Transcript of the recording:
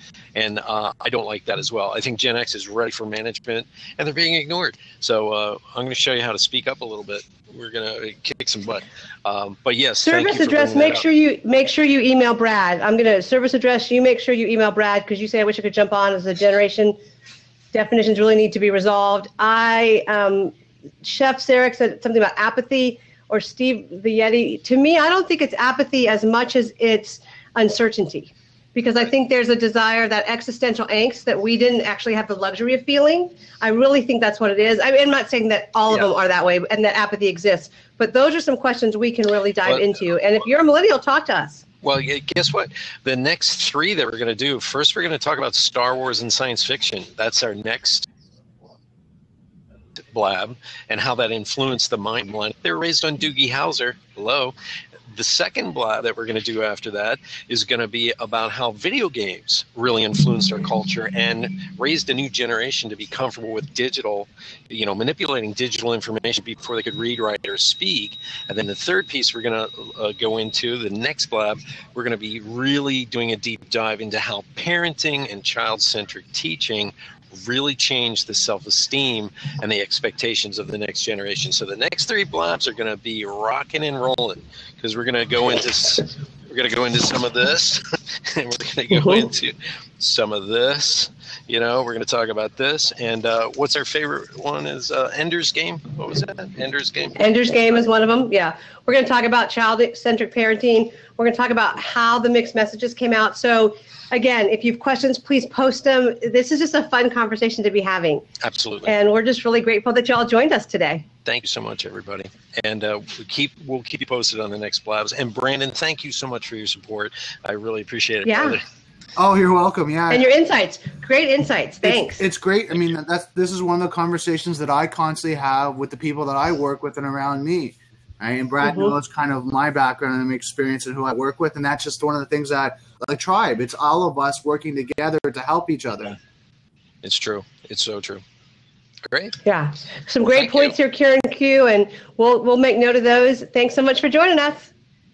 and uh, I don't like that as well. I think Gen X is ready for management, and they're being ignored. So uh, I'm going to show you how to speak up a little bit. We're going to kick some butt. Um, but yes, thank Service you address, make sure you, make sure you email Brad. I'm gonna, service address, you make sure you email Brad, because you say, I wish I could jump on as a generation. Definitions really need to be resolved. I, um, Chef Sarek said something about apathy, or Steve the Yeti. To me, I don't think it's apathy as much as it's uncertainty. Because I think there's a desire, that existential angst that we didn't actually have the luxury of feeling. I really think that's what it is. I mean, I'm not saying that all of Yeah. them are that way and that apathy exists, but those are some questions we can really dive into. And if you're a millennial, talk to us. Well, guess what? The next three that we're going to do first, we're going to talk about Star Wars and science fiction. That's our next blab and how that influenced the mind blend. They were raised on Doogie Howser. Hello. The second blab that we're going to do after that is going to be about how video games really influenced our culture and raised a new generation to be comfortable with digital, you know, manipulating digital information before they could read, write, or speak. And then the third piece we're going to uh, go into, the next blab, we're going to be really doing a deep dive into how parenting and child centric teaching really change the self esteem and the expectations of the next generation. So the next three blabs are going to be rocking and rolling because we're going to go into we're going to go into some of this and we're going to go into some of this. You know, we're going to talk about this and uh, what's our favorite one is uh, Ender's Game. What was that? Ender's Game. Ender's Game is one of them. Yeah. We're going to talk about child centric parenting. We're going to talk about how the mixed messages came out. So, again, if you have questions, please post them. This is just a fun conversation to be having. Absolutely. And we're just really grateful that y'all joined us today. Thank you so much, everybody, and uh, we keep we'll keep you posted on the next blabs. And Brandon, thank you so much for your support. I really appreciate it. Yeah. brother. Oh, you're welcome. Yeah. And your insights. Great insights. Thanks. It's, it's great. I mean, that's this is one of the conversations that I constantly have with the people that I work with and around me. Right? And Brad Mhm. knows kind of my background and my experience and who I work with, and that's just one of the things that like tribe. It's all of us working together to help each other. It's true. It's so true. Great. yeah. Some Well, great points you. here, Karen Q, and we'll we'll make note of those. Thanks so much for joining us.